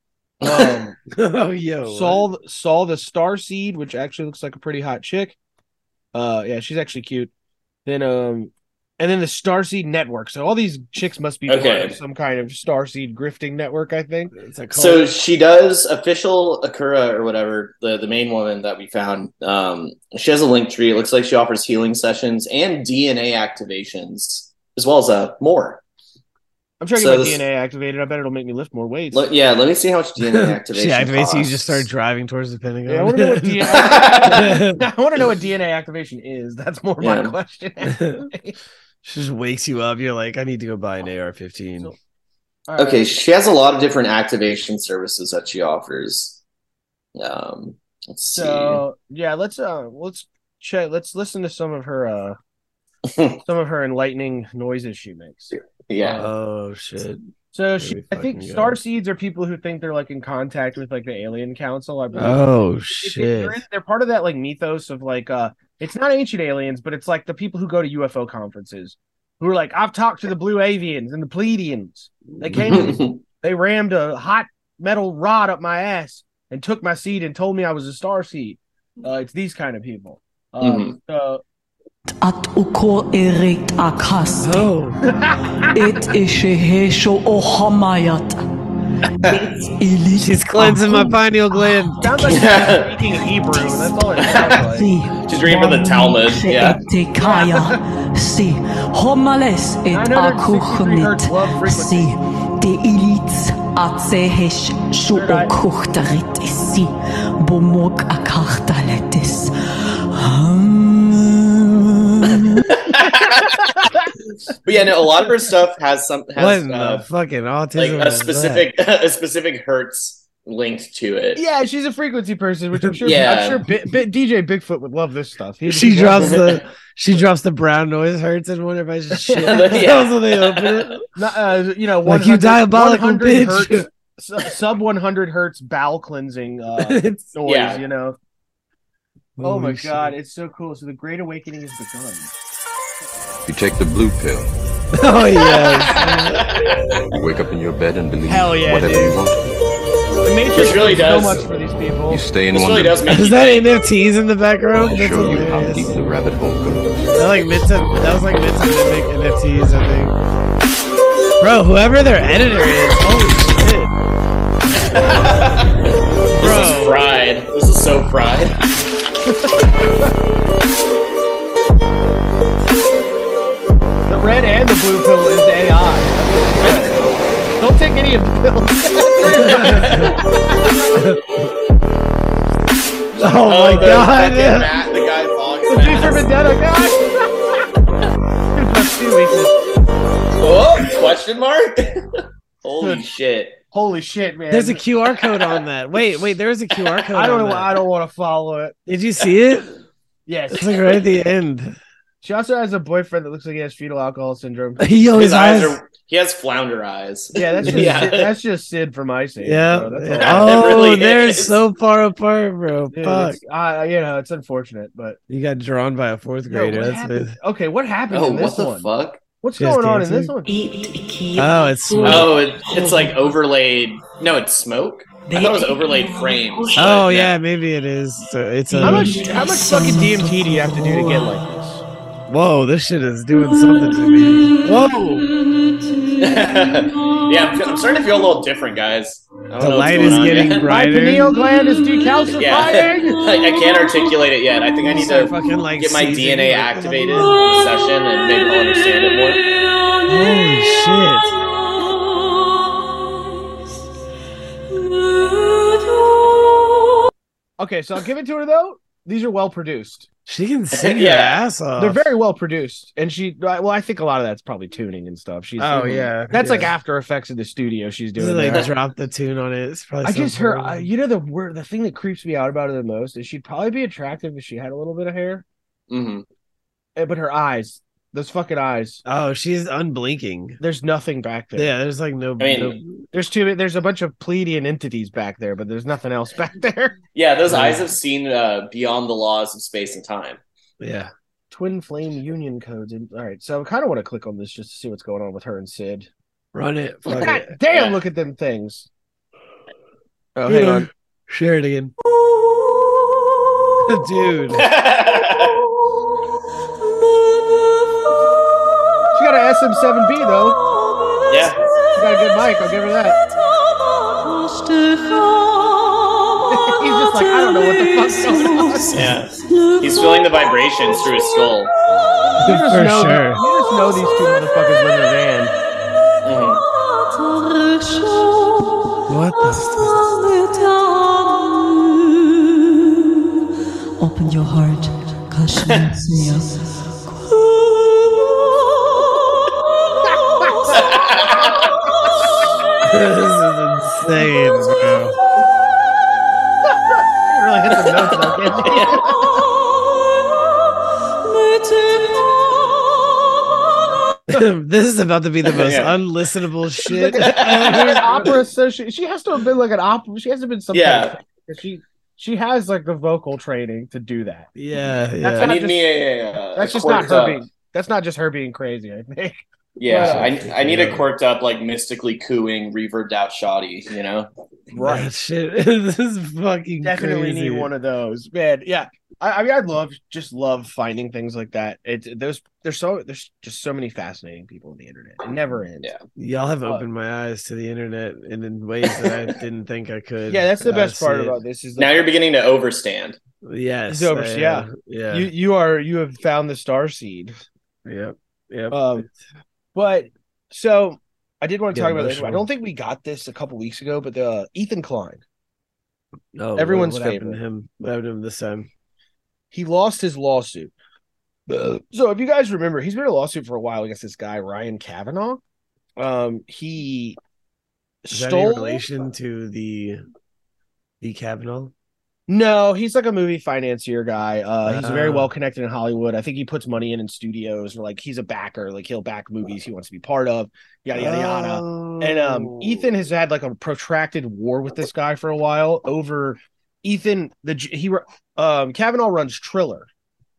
Um, oh yo. saw th- saw the Star Seed, which actually looks like a pretty hot chick. Uh, yeah, she's actually cute. Then um, and then the Star Seed Network. So all these chicks must be part Okay. of some kind of Star Seed grifting network, I think. It's a cult. so she does official Akura or whatever the the main woman that we found. Um, she has a link tree. It looks like she offers healing sessions and DNA activations as well as uh more. I'm trying to So get my this- DNA activated. I bet it'll make me lift more weights. Let- yeah, let me see how much DNA activation. she activates you, you costs. just start driving towards the Pentagon. Yeah, I want to know what DNA. I want to know what DNA activation is. That's more my Yeah. question. she just wakes you up. You're like, I need to go buy an AR 15. So- All right. okay, she has a lot of different activation services that she offers. Um, let's So yeah, let's uh let's check. Let's listen to some of her uh some of her enlightening noises she makes. see. Yeah. Oh, shit. So Very she, I think fucking good. star seeds are people who think they're like in contact with like the alien council. I believe. Oh, If they're shit. in- they're part of that like mythos of like uh it's not ancient aliens, but it's like the people who go to UFO conferences who are like, I've talked to the blue avians and the Pleiadians. They came to They rammed a hot metal rod up my ass and took my seed and told me I was a star seed. Uh, it's these kind of people. Mm-hmm. Um, so- At ukor erect akas, Oh, et eshehecho ohamayat. she's cleansing my pineal gland. sounds like they're speaking Hebrew. That's all it sounds like. She's reading from the Talmud. Yeah. Tekaya, si, homales et 963 hertz akuchunit, love frequency. si, de ilits atsehesh shu Third eye. okuchtarit si, bomok akachtaletis. Hum. But yeah, no, a lot of her stuff has some What has in the uh, fucking like autism? a is that? specific a specific hertz linked to it. Yeah, she's a frequency person, which I'm sure. Yeah. I'm sure Bi- Bi- DJ Bigfoot would love this stuff. He- She he- drops the she drops the brown noise hurts and one everybody's just shit. Yeah. themselves when they open it. Not, uh, you know, Like, you 100 diabolical 100 bitch. hertz- su- sub 100 hertz bowel cleansing uh, It's- noise. Yeah. You know. Oh my Holy shit. god, it's so cool. So the Great Awakening has begun. You take the blue pill, Oh yes. you wake up in your bed and believe Hell yeah, whatever you want. The Matrix This really did so does. much for these people. You stay in This one really does make Is that NFTs in the background? That's show you how hilarious. deep the rabbit hole goes. That like meant to, that was like meant to mimic NFTs, I think. Bro, whoever their editor is, holy shit. This is fried. This is so fried. Oh The red and the blue pill is AI. Don't take any of the pills. Oh, my the god. fucking Yeah. Matt, the guy following Be for Matt. vendetta, God. That's two weakness. Oh, question mark? Holy shit. Holy shit, man. There's a QR code on that. Wait, wait, there is a QR code. I don't on know. that. I don't want to follow it. Did you see it? Yes. It's like right at the end. She also has a boyfriend that looks like he has fetal alcohol syndrome. Yo, His eyes are. He has flounder eyes. Yeah, that's just Yeah. Sid, that's just Sid from Ice Age. Yeah. bro. That's all. Yeah, Oh, it really they're is. so far apart, bro. Dude, Fuck. it's- I- you know, it's unfortunate, but You got drawn by a fourth Yo, grader. what That's happened- it. okay. What happened Oh, in this what the one? fuck? What's Just going on in dancing? this one? Oh, it's smoke. Oh, it, it's like overlaid. No, it's smoke. I thought it was overlaid frames. but Oh, no. yeah, maybe it is. So it's um, How a, much how much fucking DMT do you have to do to get like this? whoa, this shit is doing something to me. Whoa, yeah, I'm, I'm starting to feel a little different, guys. I don't know the what's light going is on getting yet. My pineal brighter. gland is decalcifying. Yeah, I, I can't articulate it yet. I think I need Start to fucking, like, get my seizing, DNA like- activated in the session and maybe I'll understand it more. Holy shit. Okay, so I'll give it to her though. These are well produced. She can sing Yeah. her ass off. They're very well produced, and she. Well, I think a lot of that's probably tuning and stuff. She's Oh, yeah. that's like Yeah. after effects of the studio she's Just, doing. like there. drop the tune on it. It's probably I just something- her. I- You know the word. The thing that creeps me out about her the most is she'd probably be attractive if she had a little bit of hair, hmm eh, but her eyes, those fucking eyes. Oh, she's unblinking. There's nothing back there. Yeah, there's like no. I mean, no- There's two. There's a bunch of Pleiadian entities back there, but there's nothing else back there. Yeah, those eyes have seen uh, beyond the laws of space and time. yeah. Twin flame union codes. And, all right, so I kind of want to click on this just to see what's going on with her and Sid. Run it. Fuck God it. damn! Yeah. Look at them things. Oh, hang on. Share it again. Dude. She got an SM7B though. yeah. She got a good mic. I'll give her that. He's just like, I don't know what the fuck's going on. Yeah. He's feeling the vibrations through his skull. You just For know, sure. You just know these two motherfuckers live in a van. Mhm. What the? Open your heart, this is insane, bro. You really hit the notes though, can't you? this is about to be the most Yeah. unlistenable shit. an opera associate. She has to have been like an opera. She has to have been some. Yeah. kind of- she she has like the vocal training to do that. yeah, I yeah. need just- me a. a- a That's just not quirked her up- being. That's not just her being crazy. I think. Yeah, Right. I, I need a quirked up, like mystically cooing, reverbed out shoddy, you know? That shit. this is fucking Definitely crazy. need one of those, man. Yeah. I, I mean, I love just love finding things like that. It's there's there's so there's just so many fascinating people on the internet. It never ends. Yeah. Y'all have opened my eyes to the internet and in ways that I didn't think I could. Yeah, that's the I best see part it. about this is Now that you're beginning to overstand. Yes. It's over- I am. yeah. Yeah. you you are you have found the star seed. yep. Yep. Um, but so I did want to Get talk about this. I emotional. don't think we got this a couple weeks ago, but uh, Ethan Klein no, everyone's Oh, what happened to him? What happened to him this time? he lost his lawsuit. Uh, So if you guys remember, he's been in a lawsuit for a while against this guy Ryan Kavanaugh. Um, he Is that any stole. relation to the the Kavanaugh? No, he's like a movie financier guy. Uh, he's very Ah. well connected in Hollywood. I think he puts money in in studios. Or like he's a backer. Like he'll back movies he wants to be part of. Yada yada yada. And um, Ethan has had like a protracted war with this guy for a while over Ethan. The j- he ru- um Kavanaugh runs Triller,